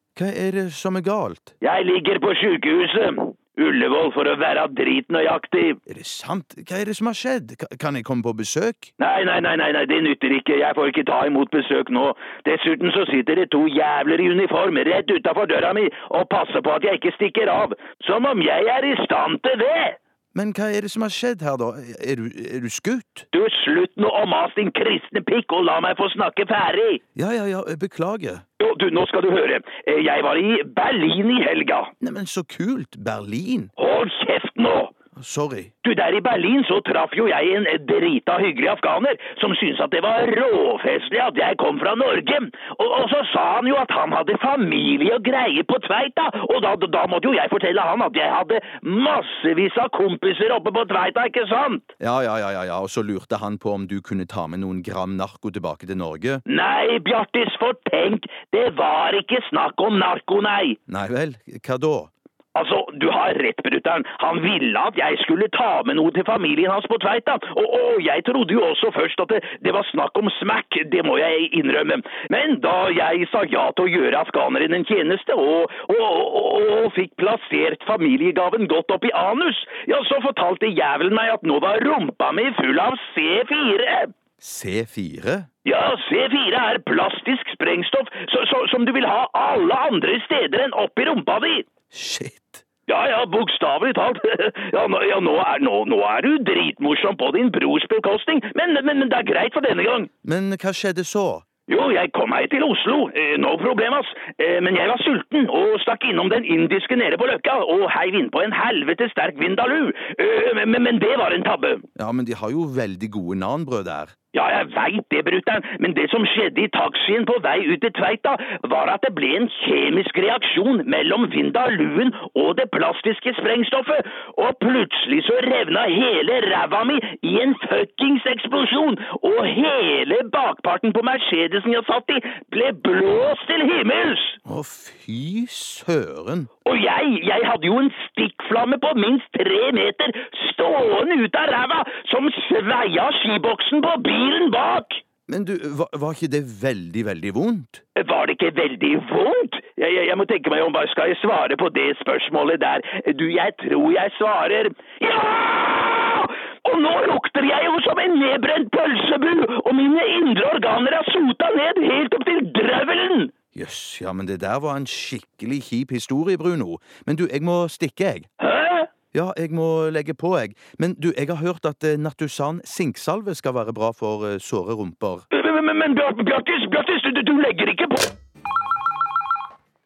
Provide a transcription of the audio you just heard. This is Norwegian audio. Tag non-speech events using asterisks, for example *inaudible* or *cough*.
Hva er det som er galt? Jeg ligger på sjukehuset. Ullevål for å være dritnøyaktig. Er det sant? Hva er det som har skjedd? Ka- Kan jeg komme på besøk? Nei, nei, nei, nei, nei, det nytter ikke. Jeg får ikke ta imot besøk nå. Dessuten så sitter det to jævler i uniform rett utafor døra mi og passer på at jeg ikke stikker av. Som om jeg er i stand til det! Men hva er det som har skjedd her, da? Er du, er du skutt? Du, slutt nå å mase din kristne pikk og la meg få snakke ferdig! Ja, ja, ja, jeg beklager. Jo, du, nå skal du høre. Eh, Jeg var i Berlin i helga. Neimen, så kult! Berlin! Hold kjeft nå! Sorry. Du, der i Berlin så traff jo jeg en drita hyggelig afghaner som syntes at det var råfestlig at jeg kom fra Norge. Og, og så sa han jo at han hadde familie og greier på Tveita, og da, da måtte jo jeg fortelle han at jeg hadde massevis av kompiser oppe på Tveita, ikke sant? Ja, ja, ja, ja, ja, og så lurte han på om du kunne ta med noen gram narko tilbake til Norge. Nei, Bjartis, for tenk, det var ikke snakk om narko, nei. Nei vel, hva da? Altså, du har rett, brutter'n. Han ville at jeg skulle ta med noe til familien hans på Tveita. Og, og jeg trodde jo også først at det, det var snakk om smack, det må jeg innrømme. Men da jeg sa ja til å gjøre afghaneren en tjeneste, og, og, og, og, og fikk plassert familiegaven godt opp i anus, ja, så fortalte jævelen meg at nå var rumpa mi full av C4. C4? Ja, C4 er plastisk sprengstoff så, så, som du vil ha alle andre steder enn opp i rumpa di. Shit. Ja, ja, bokstavelig talt. *laughs* Ja, nå, ja, nå, er, nå, nå er du dritmorsom på din brors bekostning, men, men, men det er greit for denne gang. Men hva skjedde så? Jo, jeg kom meg til Oslo, eh, no problem, ass. Eh, men jeg var sulten og stakk innom den indiske nede på Løkka og heiv innpå en helvete sterk vindaloo. Eh, men, men- men det var en tabbe. Ja, men de har jo veldig gode nanbrød der. Ja, jeg veit det, brutter'n, men det som skjedde i taxien på vei ut til Tveita, var at det ble en kjemisk reaksjon mellom vindaluen og det plastiske sprengstoffet, og plutselig så revna hele ræva mi i en fuckings eksplosjon, og hele bakparten på Mercedesen jeg satt i, ble blåst til himmels! Å, fy søren. Og jeg, jeg hadde jo en stikkflamme på minst tre meter stående ut av ræva, som sveia skiboksen på bilen bak! Men du, var, var ikke det veldig, veldig vondt? Var det ikke veldig vondt? Jeg, jeg, jeg må tenke meg om, hva skal jeg svare på det spørsmålet der? Du, jeg tror jeg svarer ja! Og nå lukter jeg jo som en nedbrent pølsebu, og mine indre organer er sota ned helt opp til drøvelen! Jøss, ja, men det der var en skikkelig kjip historie, Bruno. Men du, jeg må stikke, jeg. Hæ? Ja, jeg må legge på, jeg. Men du, jeg har hørt at eh, Nattusan sinksalve skal være bra for eh, såre rumper. Men, men, men, men Bjart- Bjartis, Bjartis, du, du- du legger ikke på